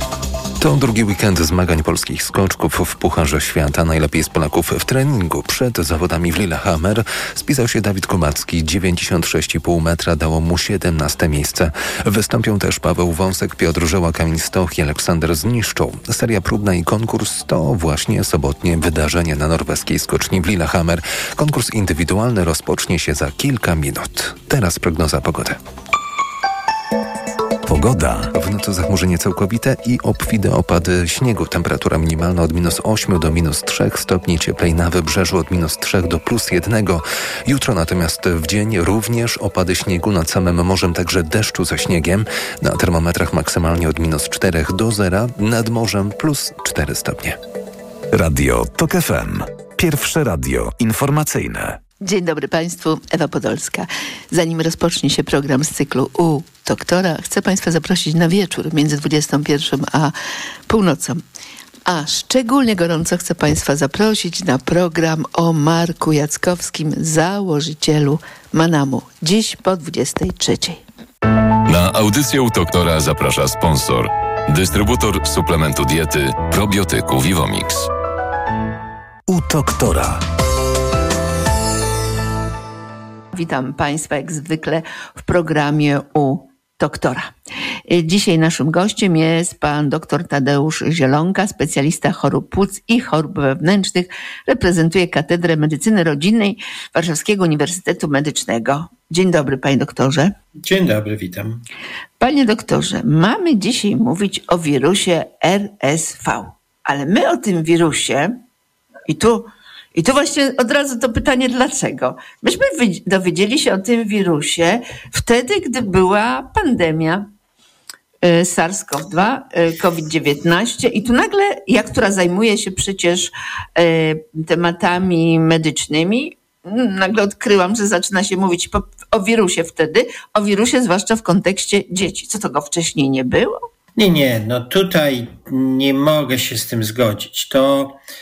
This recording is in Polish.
To drugi weekend zmagań polskich skoczków w Pucharze Świata. Najlepiej z Polaków w treningu. Przed zawodami w Lillehammer spisał się Dawid Kumacki. 96,5 metra dało mu 17 miejsce. Wystąpią też Paweł Wąsek, Piotr Żoła, Kamil Stoch i Aleksander Zniszczą. Seria próbna i konkurs to właśnie sobotnie wydarzenie na norweskiej skoczni w Lillehammer. Konkurs indywidualny rozpocznie się za kilka minut. Teraz prognoza pogody. Pogoda. W nocy zachmurzenie całkowite i obfite opady śniegu. Temperatura minimalna od minus 8 do minus 3 stopni, cieplej na wybrzeżu od minus 3 do plus 1. Jutro natomiast w dzień również opady śniegu nad samym morzem, także deszczu ze śniegiem. Na termometrach maksymalnie od minus 4 do 0, nad morzem plus 4 stopnie. Radio TOK FM. Pierwsze radio informacyjne. Dzień dobry Państwu, Ewa Podolska. Zanim rozpocznie się program z cyklu U doktora, chcę Państwa zaprosić na wieczór między 21 a północą. A szczególnie gorąco chcę Państwa zaprosić na program o Marku Jackowskim, założycielu Manamu. Dziś po 23. Na audycję u doktora zaprasza sponsor. Dystrybutor suplementu diety probiotyku Vivomix. U doktora. Witam Państwa jak zwykle w programie u doktora. Dzisiaj naszym gościem jest pan dr Tadeusz Zielonka, specjalista chorób płuc i chorób wewnętrznych. Reprezentuje Katedrę Medycyny Rodzinnej Warszawskiego Uniwersytetu Medycznego. Dzień dobry, panie doktorze. Dzień dobry, witam. Panie doktorze, mamy dzisiaj mówić o wirusie RSV, ale my o tym wirusie, i tu i tu właśnie od razu to pytanie, dlaczego? Myśmy dowiedzieli się o tym wirusie wtedy, gdy była pandemia e, SARS-CoV-2, e, COVID-19 i tu nagle, ja, która zajmuje się przecież e, tematami medycznymi, nagle odkryłam, że zaczyna się mówić o wirusie wtedy, o wirusie zwłaszcza w kontekście dzieci. Co to go wcześniej nie było? Nie, nie, no tutaj nie mogę się z tym zgodzić. To